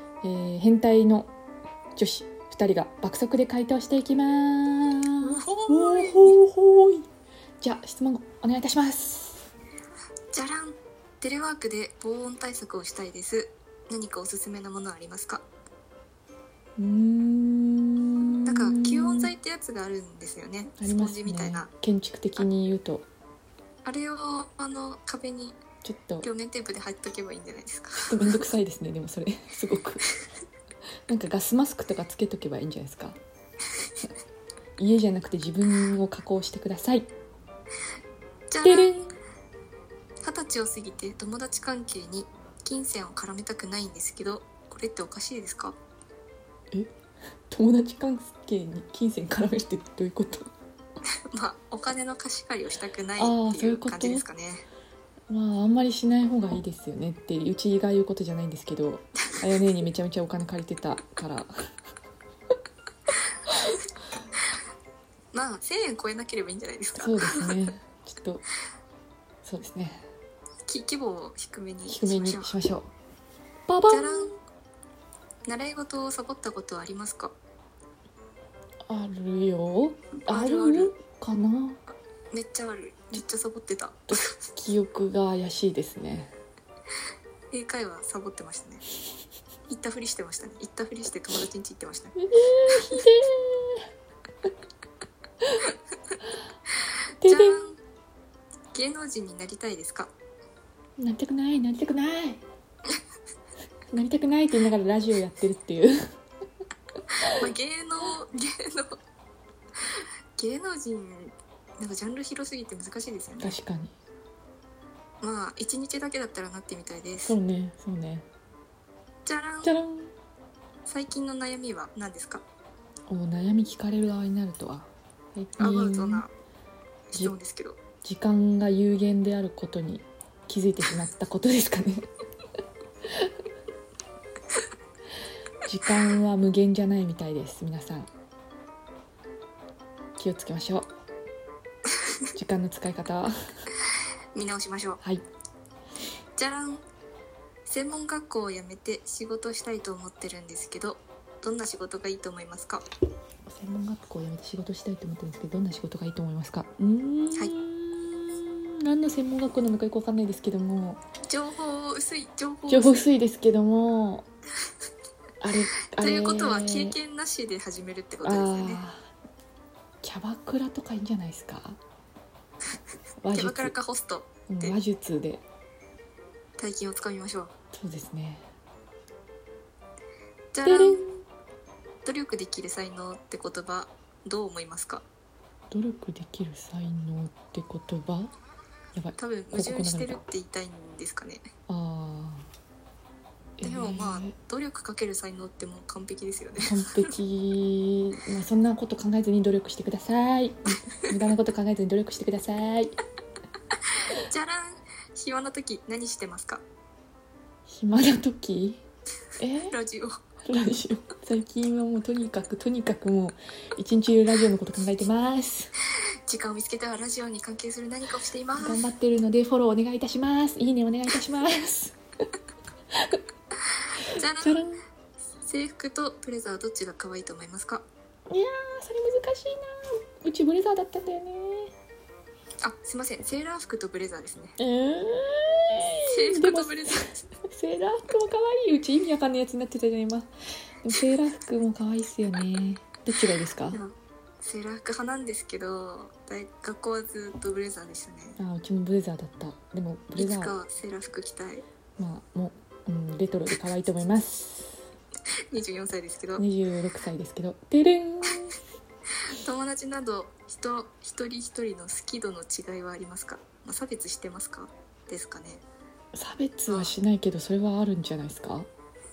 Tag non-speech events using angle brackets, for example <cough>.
えー変態の女子2人が爆速で回答していきますおーいほーほーいじゃあ質問お願いいたしますじゃらんテレワークで防音対策をしたいです何かおすすめのものありますかうーんなんか吸音材ってやつがあるんですよねあスりポまンすジねみたいなあ,、建築的に言うとれをあの壁にちょっとちょ両面テープで貼っとけばいいんじゃないですかっと面倒くさいですねでもそれ <laughs> すごくなんかガスマスクとかつけとけばいいんじゃないですか家じゃなくて自分を加工してくださいじゃらてれんん二十歳を過ぎて友達関係に金銭を絡めたくないんですけどこれっておかしいですか友達関係に金銭絡めるってどういうことまあお金の貸し借りをしたくないあーってそういいううこと感じですかねまああんまりしない方がいいですよねってうちが言うことじゃないんですけどあやねにめちゃめちゃお金借りてたからまあ1000円超えなければいいんじゃないですかそうですねちょっとそうですねき規模を低めにし低まめにししょうましょうババじゃンらん習い事をサボったことはありますかあるよああるるあるかなめっちゃあるめっちゃサボってた記憶が怪しいですね英会話サボってましたね行ったふりしてましたね行ったふりして友達ん家行ってましたねひでーてじゃらでん芸能人になりたいですかんなりたくないなりたくないなりたくないって言いながらラジオやってるっていうまあ、芸能芸能芸能人なんかジャンル広すぎて難しいですよね確かにまあ一日だけだったらなってみたいでそすうねそうねじゃらんじゃらん最近の悩みは何ですかお悩み聞かれる側になるとは最アバウト近な質問ですけど時間が有限であることに気づいてしまったことですか <laughs> ね時間は無限じゃないみたいです皆さん気をつけましょう時間の使い方は見直しましょうはいじゃらん専門学校を辞めて仕事したいと思ってるんですけどどんな仕事がいいと思いますか専門学校を辞めて仕事したいと思ってるんですけどどんな仕事がいいと思いますかうーん、はい何の専門学校なのかよくわかんないですけども情報薄い情報情報薄い薄いですけども <laughs> あれあとれいうことは経験なしで始めるってことですよねあーキャバクラとかいいんじゃないです <laughs> か話キャバクラ術かホストうん話術で大金をつかみましょうそうですねじゃてられんん努力できる才能って言葉どう思いますか努力できる才能って言葉やばい多分矛盾してるって言いたいんですかねあーでもまあえ努力かける才能ってもう完璧ですよねー完璧、まあ、そんなこと考えずに努力してください無駄なこと考えずに努力してくださいじゃらん暇な時何してますか暇な時えラジオラジオ最近はもうとにかくとにかくもう一日中ラジオのこと考えてます時間を見つけてはラジオに関係する何かをしています頑張ってるのでフォローお願いいたしますいいねお願いいたしますじゃじゃららんんいや制服とブレザーどっちが可愛いと思いますかーそれ難しいなうちブレザーだったんだよねあすいませんセーラー服とブレザーですねう <laughs> 制ーんで服もとブレザーセーラー服も可愛いうち意味わかんないやつになってたじゃん今でもセーラー服も可愛いっすよねどっちがいいですかでもセーラー服派なんですけど大学校はずっとブレザーでしたねあうちもブレザーだったでもブレいザつーかセーラー服着たいまあもう、うん、レトロで可愛いと思います24歳ですけど26歳ですけどてれん友達など人一人一人の好き度の違いはありますか、まあ、差別してますかですかね差別はしないけどそれはあるんじゃないですか